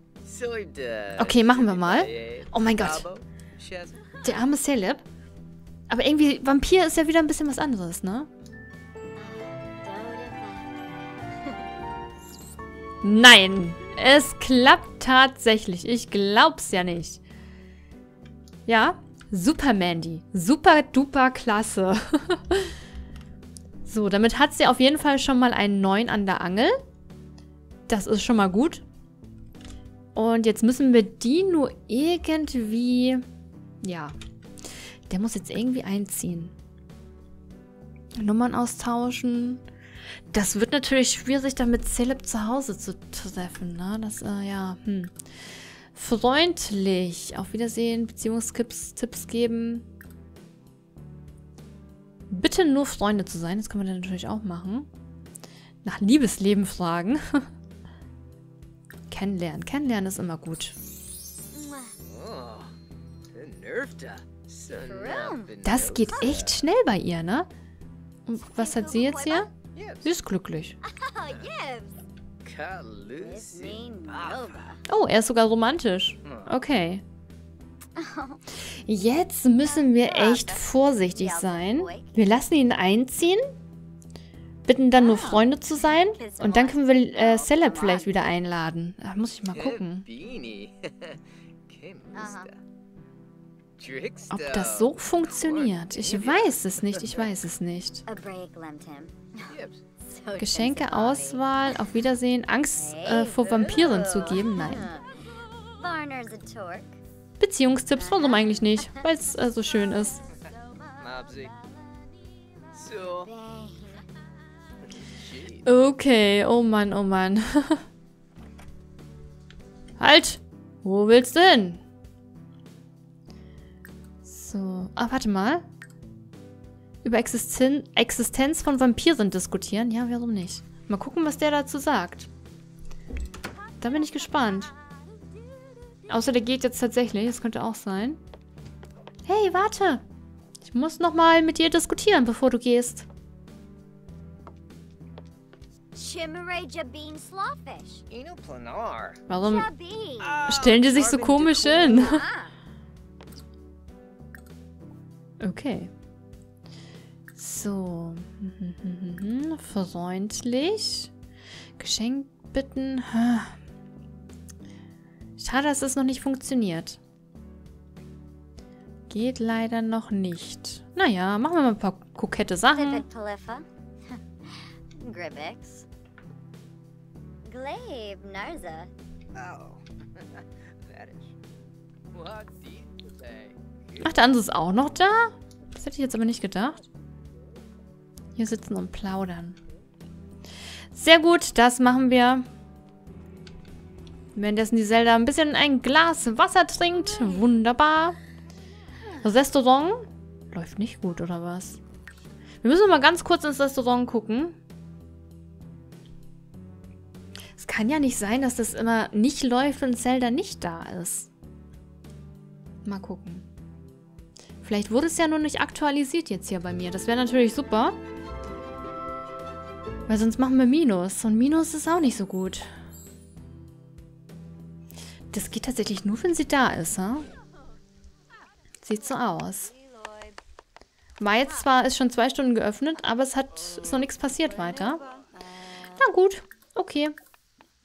Okay, machen wir mal. Oh mein Gott. Der arme Celeb. Aber irgendwie, Vampir ist ja wieder ein bisschen was anderes, ne? Nein, es klappt tatsächlich. Ich glaub's ja nicht. Ja, super Mandy. Super duper klasse. so, damit hat sie auf jeden Fall schon mal einen neuen an der Angel. Das ist schon mal gut. Und jetzt müssen wir die nur irgendwie... Ja. Der muss jetzt irgendwie einziehen. Nummern austauschen. Das wird natürlich schwierig, damit Celeb zu Hause zu treffen, ne? Das, äh, ja, hm. Freundlich. Auf Wiedersehen. Beziehungstipps Tipps geben. Bitte nur Freunde zu sein. Das kann man dann natürlich auch machen. Nach Liebesleben fragen. Kennenlernen. Kennenlernen ist immer gut. Das geht echt schnell bei ihr, ne? Und was hat sie jetzt hier? Sie ist glücklich. Oh, er ist sogar romantisch. Okay. Jetzt müssen wir echt vorsichtig sein. Wir lassen ihn einziehen bitten dann nur Freunde zu sein. Und dann können wir äh, Celeb vielleicht wieder einladen. Da muss ich mal gucken. Ob das so funktioniert. Ich weiß es nicht, ich weiß es nicht. Geschenke, Auswahl, auf Wiedersehen, Angst äh, vor Vampiren zu geben? Nein. Beziehungstipps, warum eigentlich nicht? Weil es äh, so schön ist. Okay, oh Mann, oh Mann. halt! Wo willst du hin? So. Ah, warte mal. Über Existen Existenz von Vampiren diskutieren? Ja, warum nicht? Mal gucken, was der dazu sagt. Da bin ich gespannt. Außer der geht jetzt tatsächlich. Das könnte auch sein. Hey, warte. Ich muss nochmal mit dir diskutieren, bevor du gehst. Warum stellen die sich so komisch hin? Okay. So. Freundlich. Geschenk bitten. Schade, dass es noch nicht funktioniert. geht leider noch nicht. Naja, machen wir mal ein paar kokette Sachen. Gribbix. Glaive Narza. Oh. that is. What did they? Ach, der andere ist auch noch da? Das hätte ich jetzt aber nicht gedacht. Hier sitzen und plaudern. Sehr gut, das machen wir. Währenddessen die Zelda ein bisschen ein Glas Wasser trinkt. Wunderbar. Das Restaurant läuft nicht gut, oder was? Wir müssen mal ganz kurz ins Restaurant gucken. Kann ja nicht sein, dass das immer nicht läuft, wenn Zelda nicht da ist. Mal gucken. Vielleicht wurde es ja nur nicht aktualisiert jetzt hier bei mir. Das wäre natürlich super. Weil sonst machen wir Minus. Und Minus ist auch nicht so gut. Das geht tatsächlich nur, wenn sie da ist, ha? Sieht so aus. War jetzt zwar, ist schon zwei Stunden geöffnet, aber es hat, ist noch nichts passiert weiter. Na gut, okay.